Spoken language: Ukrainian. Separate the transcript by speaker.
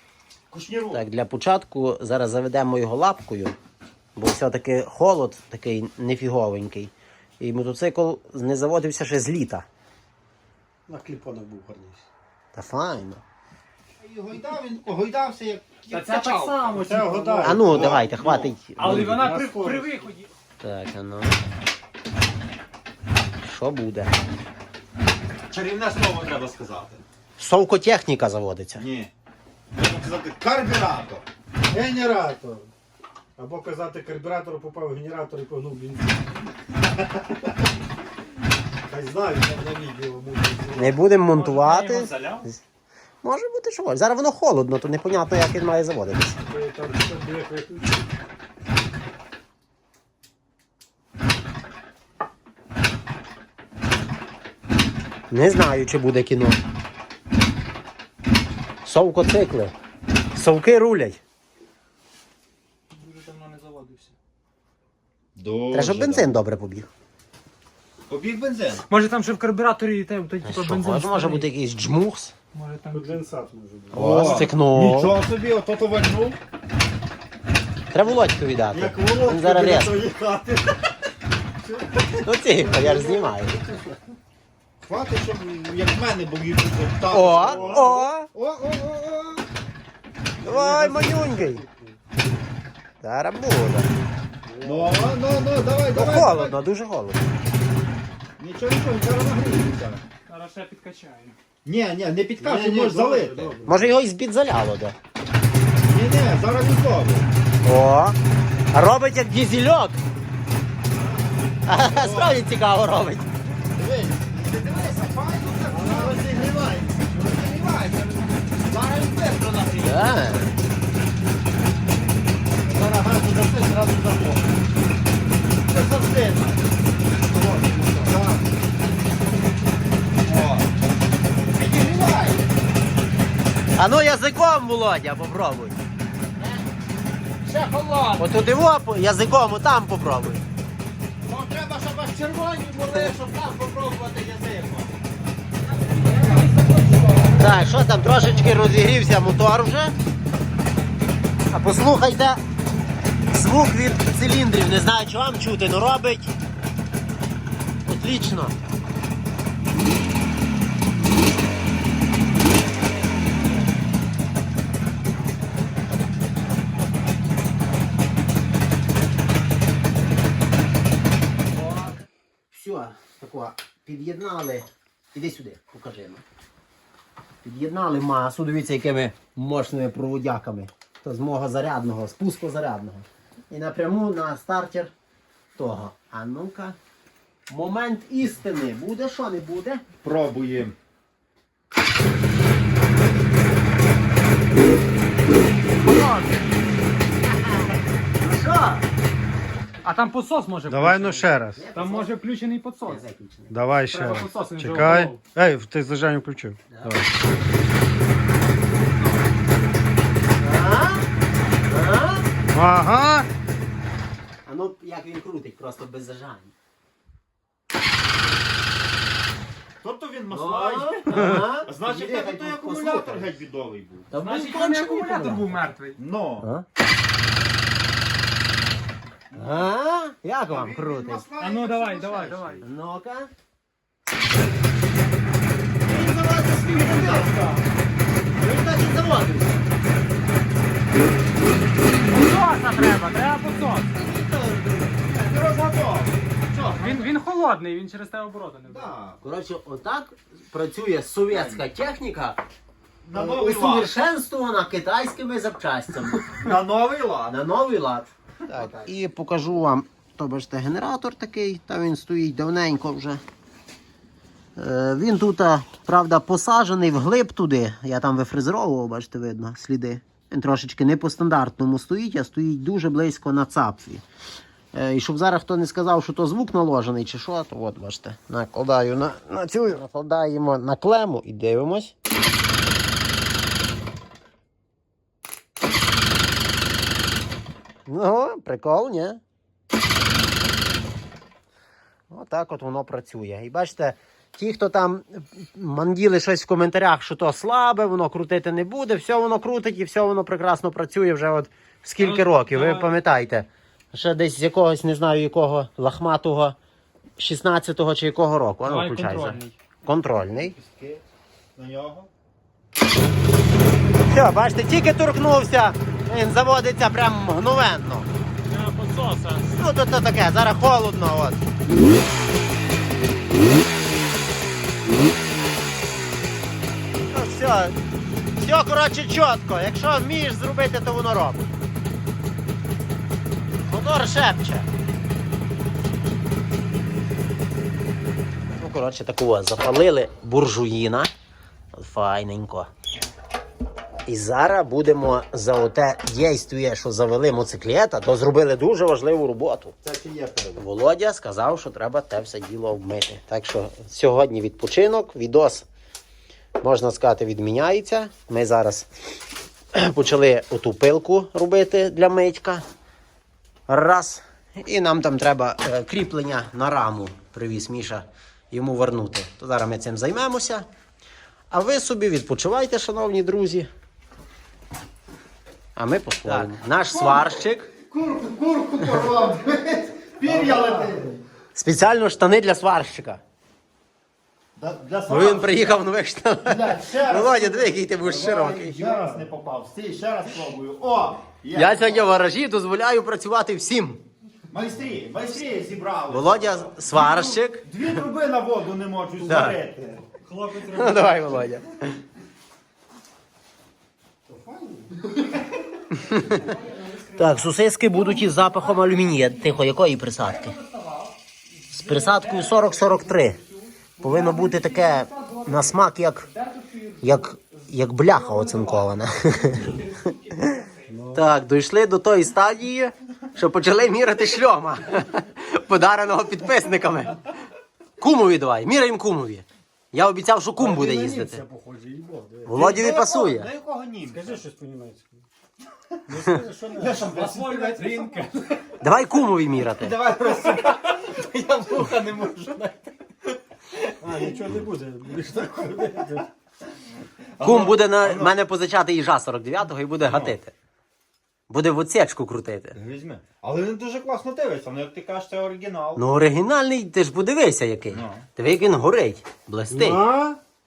Speaker 1: кушніру.
Speaker 2: Так, для початку зараз заведемо його лапкою, бо все-таки холод такий нефіговенький. І мотоцикл не заводився ще з літа.
Speaker 3: На кліпонах був гарний.
Speaker 2: Та файно.
Speaker 1: І гойдав, він гойдався як,
Speaker 4: Та
Speaker 1: як
Speaker 4: це так само.
Speaker 3: Це.
Speaker 2: А ну,
Speaker 1: О,
Speaker 2: давайте,
Speaker 1: ну.
Speaker 2: хватить.
Speaker 4: Але вона при, при виході.
Speaker 2: Так, а ну. Що буде?
Speaker 1: Чарівне слово треба сказати.
Speaker 2: Совкотехніка заводиться.
Speaker 1: Ні. Треба сказати карбюратор.
Speaker 3: Генератор. Або казати, карбюратор попав в генератор і погнув бензин. Хай знають, там на відео буде.
Speaker 2: Не будемо монтувати.
Speaker 4: Може,
Speaker 2: бути що. Зараз воно холодно, то непонятно, як він має заводитися.
Speaker 3: Там.
Speaker 2: Не знаю, чи буде кіно. Совкоцикли. Совки рулять.
Speaker 4: Дуже давно не заводився.
Speaker 2: Треба, щоб бензин добре побіг.
Speaker 1: Побіг бензин.
Speaker 4: Може там ще в карбюраторі те, той, типу,
Speaker 2: Що,
Speaker 4: бензин.
Speaker 2: може, може бути якийсь джмухс.
Speaker 4: Може там.
Speaker 3: Конденсат може бути.
Speaker 2: О, стикнув.
Speaker 1: Нічого собі, ото то вальнув.
Speaker 2: Треба Володьку віддати.
Speaker 3: Як
Speaker 2: Він зараз рез. Ну тихо, я ж знімаю.
Speaker 1: Хватить, щоб як в мене був ютуб. Так.
Speaker 2: О,
Speaker 1: О,
Speaker 2: о,
Speaker 1: о, о, о.
Speaker 2: давай, манюнький. Зараз буде.
Speaker 1: Ну, ну, ну, давай,
Speaker 2: Ну
Speaker 1: давай.
Speaker 2: холодно, дуже холодно.
Speaker 1: Нічого, нічого, зараз нагріється.
Speaker 4: Зараз ще підкачаю.
Speaker 1: Ні, ні, не підкажи,
Speaker 3: Ні, ні,
Speaker 1: можеш
Speaker 3: добре,
Speaker 1: залити.
Speaker 3: добре.
Speaker 2: Може його і збід заляло де.
Speaker 1: Ні, ні, зараз не зробимо.
Speaker 2: О, робить як дізельок. Справді цікаво робить.
Speaker 1: Дивись, ти дивися, файно так. Вона розігрівається. Розігрівається. Зараз він швидко нагріє.
Speaker 2: Да.
Speaker 1: Зараз газу даси, зразу заходить. Це завжди так. Так. О. Підігрівай.
Speaker 2: А ну язиком, Володя, попробуй.
Speaker 1: Ще холодно.
Speaker 2: От туди во, язиком, там попробуй.
Speaker 1: Ну треба, щоб аж червоні були, щоб там попробувати язиком.
Speaker 2: Так, що там, трошечки розігрівся мотор вже. А послухайте звук від циліндрів. Не знаю, чи вам чути, але робить. Отлично. Тако, під'єднали. Іди сюди, покажи. Під'єднали масу, дивіться, якими мощними проводяками. То з мого зарядного, спуску зарядного. І напряму на стартер того. А ну-ка. Момент істини. Буде що не буде?
Speaker 1: Пробуємо.
Speaker 2: Ну
Speaker 4: А там підсос може
Speaker 3: Давай ну ще раз.
Speaker 4: Там може включений підсос.
Speaker 2: виключений.
Speaker 3: Давай ще
Speaker 4: Треба
Speaker 3: раз.
Speaker 4: він вже
Speaker 3: Чекай. Ей, ти зажання включив. Давай.
Speaker 2: А? А?
Speaker 3: Ага.
Speaker 2: А ну як він крутить, просто без зажання.
Speaker 1: Тобто він маслає.
Speaker 2: Ага.
Speaker 1: Значить, тебе той акумулятор геть бідовий був.
Speaker 2: Та
Speaker 4: Значить,
Speaker 2: кончений
Speaker 4: акумулятор
Speaker 2: акумулятор.
Speaker 4: був мертвий.
Speaker 1: Ну.
Speaker 2: А? А? Як вам крутить?
Speaker 4: А ну давай, давай, давай.
Speaker 2: Ну-ка.
Speaker 1: Він заводиться свій.
Speaker 2: Він так і заводився.
Speaker 4: Підсоса треба, треба? Він, він холодний, він через те обороти не буде.
Speaker 2: Коротше, отак працює совєтська техніка,
Speaker 1: На
Speaker 2: е,
Speaker 1: новий лад.
Speaker 2: усовершенствована китайськими запчастями.
Speaker 1: На новий лад.
Speaker 2: На новий лад. Так, і покажу вам, то бачите, генератор такий, там він стоїть давненько вже. Е, Він тут, а, правда, посаджений вглиб туди. Я там вифрезеровував, бачите, видно, сліди. Він трошечки не по стандартному стоїть, а стоїть дуже близько на цапфі. Е, І щоб зараз хто не сказав, що то звук наложений чи що, то от бачите, накладаю на, на цю, накладаємо на клему і дивимось. Ну, прикол, ні? Отак от воно працює. І бачите, ті, хто там манділи щось в коментарях, що то слабе, воно крутити не буде, все воно крутить і все воно прекрасно працює вже от скільки
Speaker 4: Ну,
Speaker 2: років. Ви пам'ятаєте? Ще десь з якогось, не знаю якого, лахматого 16-го чи якого року.
Speaker 4: Давай
Speaker 2: включайся.
Speaker 4: контрольний.
Speaker 2: Все, бачите, тільки торкнувся, він заводиться прям мгновенно. Ну, то, то таке, зараз холодно, от. Ну, все. Все, коротше, чітко. Якщо вмієш зробити, то воно робить. Мотор шепче. Ну, коротше, такого запалили буржуїна. Файненько. І зараз будемо за оте дійствує, що завели моциклета, то зробили дуже важливу роботу.
Speaker 1: Є перед.
Speaker 2: Володя сказав, що треба те все діло вмити. Так що сьогодні відпочинок, відос, можна сказати, відміняється. Ми зараз почали оту пилку робити для митька. Раз. І нам там треба е, кріплення на раму. Привіз Міша йому вернути. То зараз ми цим займемося. А ви собі відпочивайте, шановні друзі. А ми по-своєму. Наш сварщик.
Speaker 1: Курку, курку порвав. Пір'я летить.
Speaker 2: Спеціально штани для сварщика.
Speaker 1: Да- Для
Speaker 2: Бо він приїхав в нових штанах.
Speaker 1: Блядь, ще раз.
Speaker 2: Володя, диви, який ти будеш широкий.
Speaker 1: Ще раз не попав. Стій, ще раз пробую. О! є.
Speaker 2: Я сьогодні в гаражі дозволяю працювати всім.
Speaker 1: Майстрі, майстрі зібрали.
Speaker 2: Володя сварщик.
Speaker 1: Дві труби на воду не можуть
Speaker 2: Так.
Speaker 1: зварити. Хлопець
Speaker 2: Ну давай, Володя. Так, сосиски будуть із запахом алюмінія. Тихо, якої присадки? З присадкою 40-43. Повинно бути таке на смак, як, як, як бляха оцинкована. Так, дійшли до тої стадії, що почали міряти шльома, подареного підписниками. Кумові давай, міряємо кумові. Я обіцяв, що кум буде їздити. Володіві
Speaker 1: До
Speaker 2: пасує.
Speaker 1: якого німця?
Speaker 3: Скажи щось по-німецькому. Ну
Speaker 4: Ринка.
Speaker 2: Давай кумові міряти.
Speaker 1: Давай просто. Я вуха не можу знайти.
Speaker 3: А, нічого не буде. Будеш так ходити.
Speaker 2: Кум буде на мене позичати їжа 49-го і буде гатити. Буде в оцечку крутити.
Speaker 1: Візьми. Але він дуже класно дивиться, ну як ти кажеш, це оригінал.
Speaker 2: Ну, оригінальний, ти ж подивися який.
Speaker 1: Ну.
Speaker 2: Диви, як він горить, блестить.
Speaker 3: А?